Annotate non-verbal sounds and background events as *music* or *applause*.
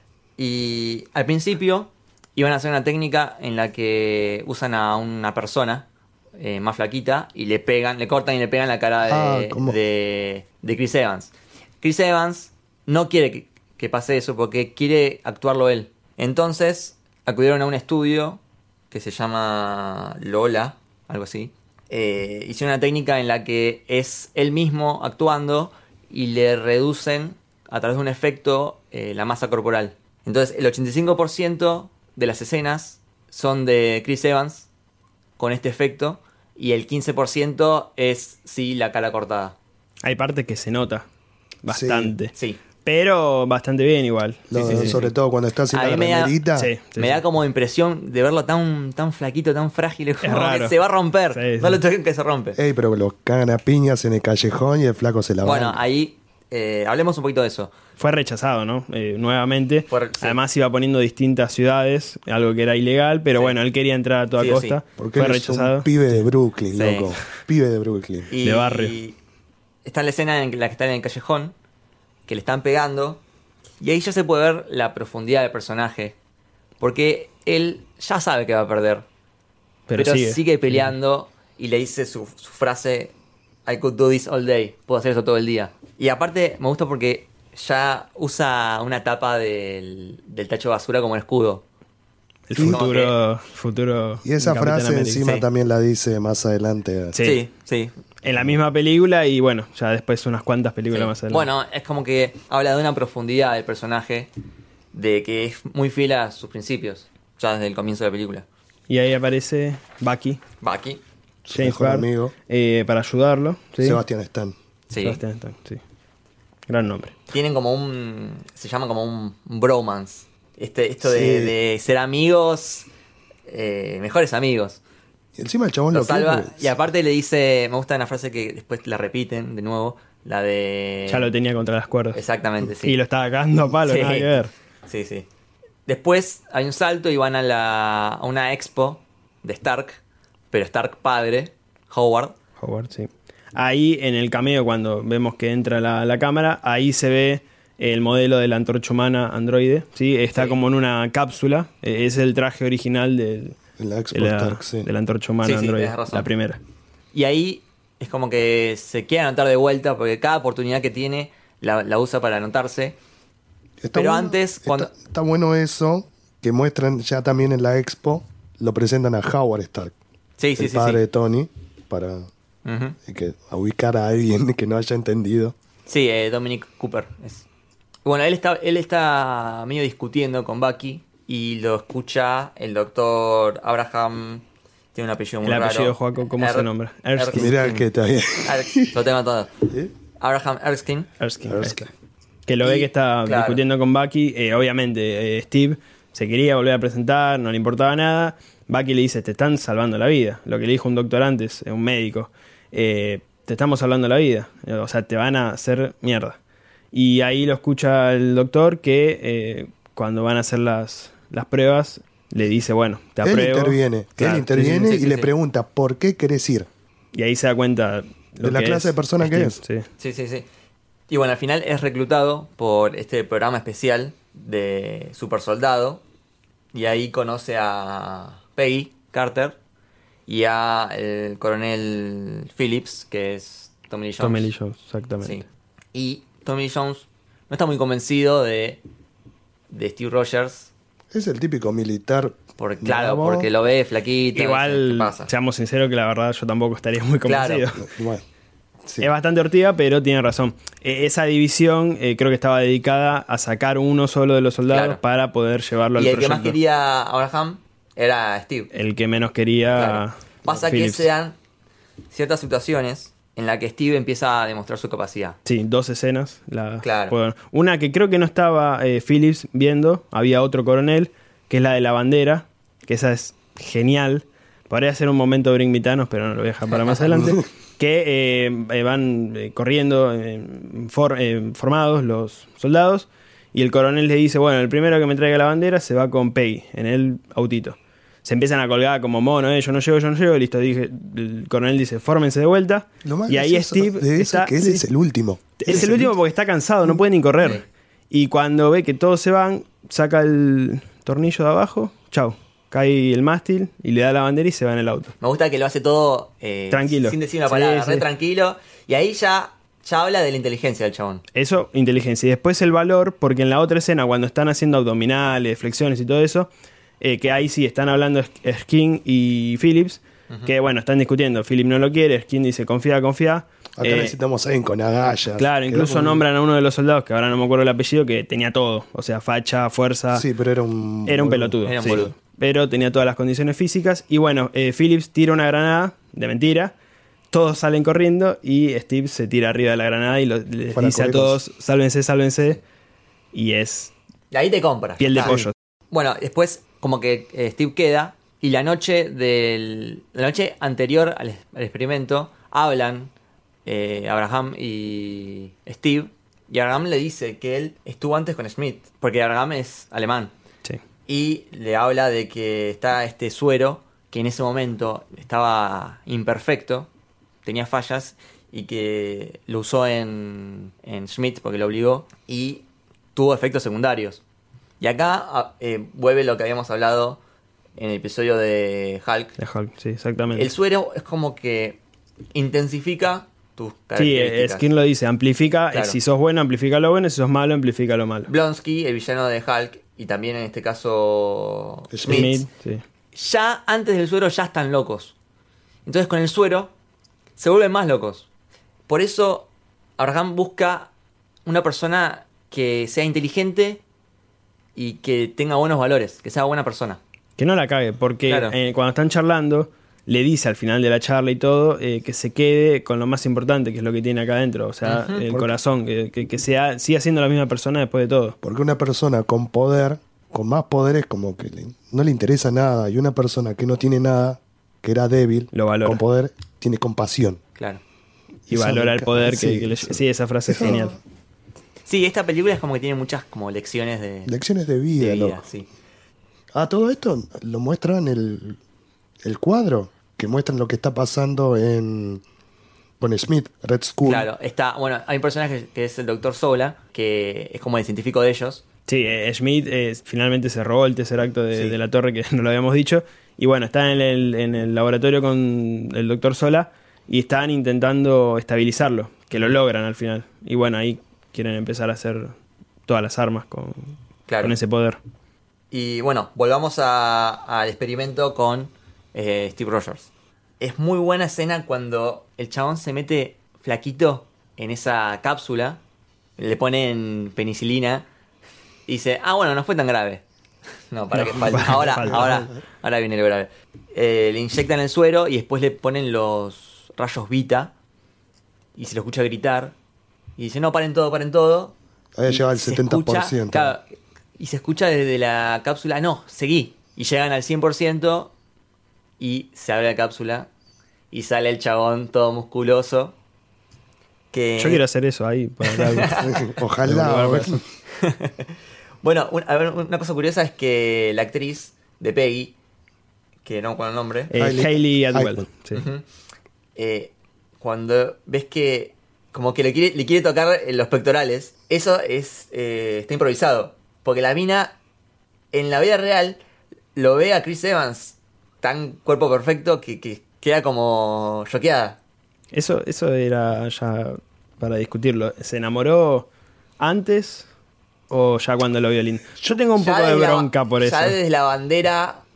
Y al principio iban a hacer una técnica en la que usan a una persona eh, más flaquita y le pegan, le cortan y le pegan la cara de, Ah, como- de- de Chris Evans. Chris Evans no quiere que, que pase eso porque quiere actuarlo él. Entonces acudieron a un estudio que se llama Lola, algo así. Eh, hicieron una técnica en la que es él mismo actuando y le reducen a través de un efecto eh, la masa corporal. Entonces el 85% de las escenas son de Chris Evans con este efecto y el 15% es sí la cara cortada. Hay parte que se nota bastante. Sí. Pero bastante bien igual. Lo- sobre todo cuando está A haciendo la mí me da- remerita. Sí, sí, Me sí. da como impresión de verlo tan, tan flaquito, tan frágil. Es como que raro. se va a romper. Sí, no sí. lo toquen que se rompe. Ey, pero los cagan a piñas en el callejón y el flaco se la bueno, banca. ahí eh, hablemos un poquito de eso. Fue rechazado, ¿no? Eh, nuevamente. Fue re- sí. Además iba poniendo distintas ciudades, algo que era ilegal, pero Sí. bueno, él quería entrar a toda Sí o costa. sí. Porque Fue él es un rechazado. pibe de Brooklyn, Sí. loco. Pibe de Brooklyn. Y De barrio. Está la escena en la que está en el callejón, que le están pegando, y ahí ya se puede ver la profundidad del personaje, porque él ya sabe que va a perder, pero, Pero, sigue. peleando y le dice su, su frase, I could do this all day, puedo hacer eso todo el día. Y aparte me gusta porque ya usa una tapa del, del tacho de basura como un escudo. El Sí. futuro. futuro Y esa Capitán frase América. encima eh. Sí. también la dice más adelante. Sí. sí. sí. En la misma película y bueno, ya después unas cuantas películas Sí. más adelante. Bueno, es como que habla de una profundidad del personaje, de que es muy fiel a sus principios, ya desde el comienzo de la película. Y ahí aparece Bucky, Va aquí. Su James mejor Bond, amigo. eh, para ayudarlo. ¿sí? Sebastián Stan. Sí. Sebastian Stan, sí. Gran nombre. Tienen como un. Se llama como un bromance. Este, esto de, Sí. de ser amigos, eh, mejores amigos. Y encima el chabón lo, Lo salva. quiere. Y aparte le dice. Me gusta una frase que después la repiten de nuevo. La de. ya lo tenía contra las cuerdas. Exactamente, Eh. sí. Y lo estaba cagando a palo, Sí. nada que ver. Sí, sí. Después hay un salto y van a, la, a una expo de Stark, pero Stark padre, Howard. Howard, sí. Ahí en el cameo, cuando vemos que entra la, la cámara, ahí se ve el modelo de la antorcha humana androide. ¿sí? Está Sí. como en una cápsula. Eh, Es el traje original del, En la Expo de, la, Stark, sí. de la antorcha humana Sí, sí, androide. tenés razón. La primera. Y ahí es como que se quiere anotar de vuelta porque cada oportunidad que tiene la, la usa para anotarse. Está Pero bueno- antes, está- cuando- Está, bueno eso, que muestran ya también en la expo, lo presentan a Howard Stark, Sí, sí, el sí. padre de Sí, Tony, para Ujú. que, a ubicar a alguien *laughs* que no haya entendido. Sí, eh, Dominic Cooper. es. Bueno, él está, él está medio discutiendo con Bucky y lo escucha el doctor Abraham. Tiene un apellido muy El raro. apellido, Joaco, ¿cómo se nombra? Erskine. Mirá *laughs* que está bien. Erskine. Lo tengo todo. ¿Sí? Abraham Erskine. Erskine, Erskine. ahí está. Que lo ve Y, que está claro. discutiendo con Bucky. Eh, obviamente, eh, Steve se quería volver a presentar, no le importaba nada. Bucky le dice, te están salvando la vida. Lo que le dijo un doctor antes, eh, un médico. Eh, te estamos salvando la vida. Eh, O sea, te van a hacer mierda. Y ahí lo escucha el doctor que eh, cuando van a hacer las, las pruebas, le dice, bueno, te Él apruebo. interviene, Claro, él sí, interviene sí, sí, y le sí. pregunta, ¿por qué querés ir? Y ahí se da cuenta lo De la que clase es de persona que Steve, sí. Sí, sí, sí. Y bueno, al final es reclutado por este programa especial de Super Soldado. Y ahí conoce a Peggy Carter y a el coronel Phillips, que es Tommy Lee Jones. Tommy Lee Jones, exactamente. Sí. Y Tommy Lee Jones no está muy convencido de, de Steve Rogers. Es el típico militar. Porque, claro, bravo. porque lo ve flaquito. dice, Igual, ¿qué pasa? seamos sinceros que la verdad yo tampoco estaría muy Claro. convencido. *laughs* Bueno, sí. Es bastante ortiga, pero tiene razón. E- Esa división eh, creo que estaba dedicada a sacar uno solo de los soldados Claro. para poder llevarlo al Y el que proyecto. más quería Abraham era Steve. El que menos quería. Claro. Pasa Phillips. que se dan ciertas situaciones en las que Steve empieza a demostrar su capacidad. Sí, dos escenas. la- Claro. puedo- Una que creo que no estaba eh, Phillips viendo, había otro coronel, que es la de la bandera, que esa es genial. Podría ser un momento Bring Me Thanos, pero no lo voy a dejar para más adelante. Que eh, eh, van eh, corriendo eh, for- eh, formados los soldados y el coronel le dice, bueno, el primero que me traiga la bandera se va con Peggy en el autito. Se empiezan a colgar como mono, eh, yo no llego, yo no llego, y listo. Dije, el coronel dice, fórmense de vuelta. Lo más Y ahí gracioso Steve de eso está... es que él sí. es el último. Él Es el último porque está cansado, no puede ni correr. Y cuando ve que todos se van, saca el tornillo de abajo, chau. Cae el mástil y le da la bandera y se va en el auto. Me gusta que lo hace todo eh, Tranquilo. sin decir una Sí, palabra, sí. re tranquilo. Y ahí ya, ya habla de la inteligencia del chabón. Eso, inteligencia. Y después el valor, porque en la otra escena, cuando están haciendo abdominales, flexiones y todo eso, eh, que ahí sí están hablando Es- Skin y Phillips, que bueno, están discutiendo. Phillips no lo quiere, Skin dice confía, confía. Acá Eh, necesitamos alguien con agallas. Claro, incluso Quedamos- nombran a uno de los soldados, que ahora no me acuerdo el apellido, que tenía todo. O sea, facha, fuerza. Sí, pero era un. Era un boludo. pelotudo. Era un sí. boludo. Pero tenía todas las condiciones físicas. Y bueno, eh, Phillips tira una granada de mentira. Todos salen corriendo y Steve se tira arriba de la granada y lo- les Para dice a correros. todos, sálvense, sálvense. Y es Y ahí te compras. piel de Ah. pollo. Bueno, después como que eh, Steve queda y la noche del la noche anterior al, ex- al experimento hablan eh, Abraham y Steve y Abraham le dice que él estuvo antes con Schmidt porque Abraham es alemán Sí. y le habla de que está este suero que en ese momento estaba imperfecto, tenía fallas y que lo usó en, en Schmidt porque lo obligó y tuvo efectos secundarios. Y acá a- eh, vuelve lo que habíamos hablado en el episodio de Hulk. de Hulk, sí, exactamente. El suero es como que intensifica tus sí, características. eh, Skin lo dice, amplifica, eh, Claro. si sos bueno, amplifica lo bueno, si sos malo, amplifica lo malo. Blonsky, el villano de Hulk, y también en este caso Schmidt. Schmidt, sí. ya antes del suero ya están locos. Entonces con el suero se vuelven más locos. Por eso Abraham busca una persona que sea inteligente y que tenga buenos valores, que sea buena persona. Que no la cague, porque Claro. eh, cuando están charlando, le dice al final de la charla y todo eh, que se quede con lo más importante, que es lo que tiene acá adentro, o sea, el corazón, que, que- que sea, siga siendo la misma persona después de todo. Porque una persona con poder, con más poderes, como que le- no le interesa nada. Y una persona que no tiene nada, que era débil, Lo valora. con poder, tiene compasión. Claro. Y Eso valora me el ca- poder que, sí, que le- eso. Sí, esa frase es genial. Sí, esta película es como que tiene muchas como lecciones de, Lecciones de de vida, vida. loco. sí. Ah, todo esto lo muestran el, el cuadro, que muestran lo que está pasando en. Bueno, Smith, Red School. Claro, está, bueno, hay un personaje que es el doctor Sola, que es como el científico de ellos. Sí, eh, Schmidt eh, finalmente se robó el tercer acto de, Sí. de la torre, que *laughs* no lo habíamos dicho. Y bueno, está en el, en el laboratorio con el doctor Sola y están intentando estabilizarlo, que lo logran al final. Y bueno, ahí quieren empezar a hacer todas las armas con, Claro. con ese poder. Y bueno, volvamos a- al experimento con eh, Steve Rogers. Es muy buena escena cuando el chabón se mete flaquito en esa cápsula, le ponen penicilina y dice, ah, bueno, no fue tan grave. *laughs* No, para No, que falte. para Ahora, que falte. ahora, ahora viene lo grave. Eh, le inyectan el suero y después le ponen los rayos Vita y se lo escucha gritar. Y dice, no, paren todo, paren todo. Había Y llegado al se 70%. escucha, claro, y se escucha desde la cápsula, no, seguí. Y llegan al 100% y se abre la cápsula y sale el chabón todo musculoso. Que, Yo quiero hacer eso ahí. *laughs* Para *laughs* hablar. Ojalá. Algún lugar a ver. para eso. Bueno, un- a ver, una cosa curiosa es que la actriz de Peggy, que no con el nombre, Eh, Hailey- Hailey Atwell. Atwell. sí. eh, cuando ves que como que le quiere, le quiere tocar eh, los pectorales, eso es eh, está improvisado. Porque la mina en la vida real lo ve a Chris Evans tan cuerpo perfecto que, que queda como choqueada. Eso, eso era ya para discutirlo. ¿Se enamoró antes o ya cuando lo vio lindo? Yo tengo un Ya poco de desde la ba- bronca por eso. Ya desde la bandera,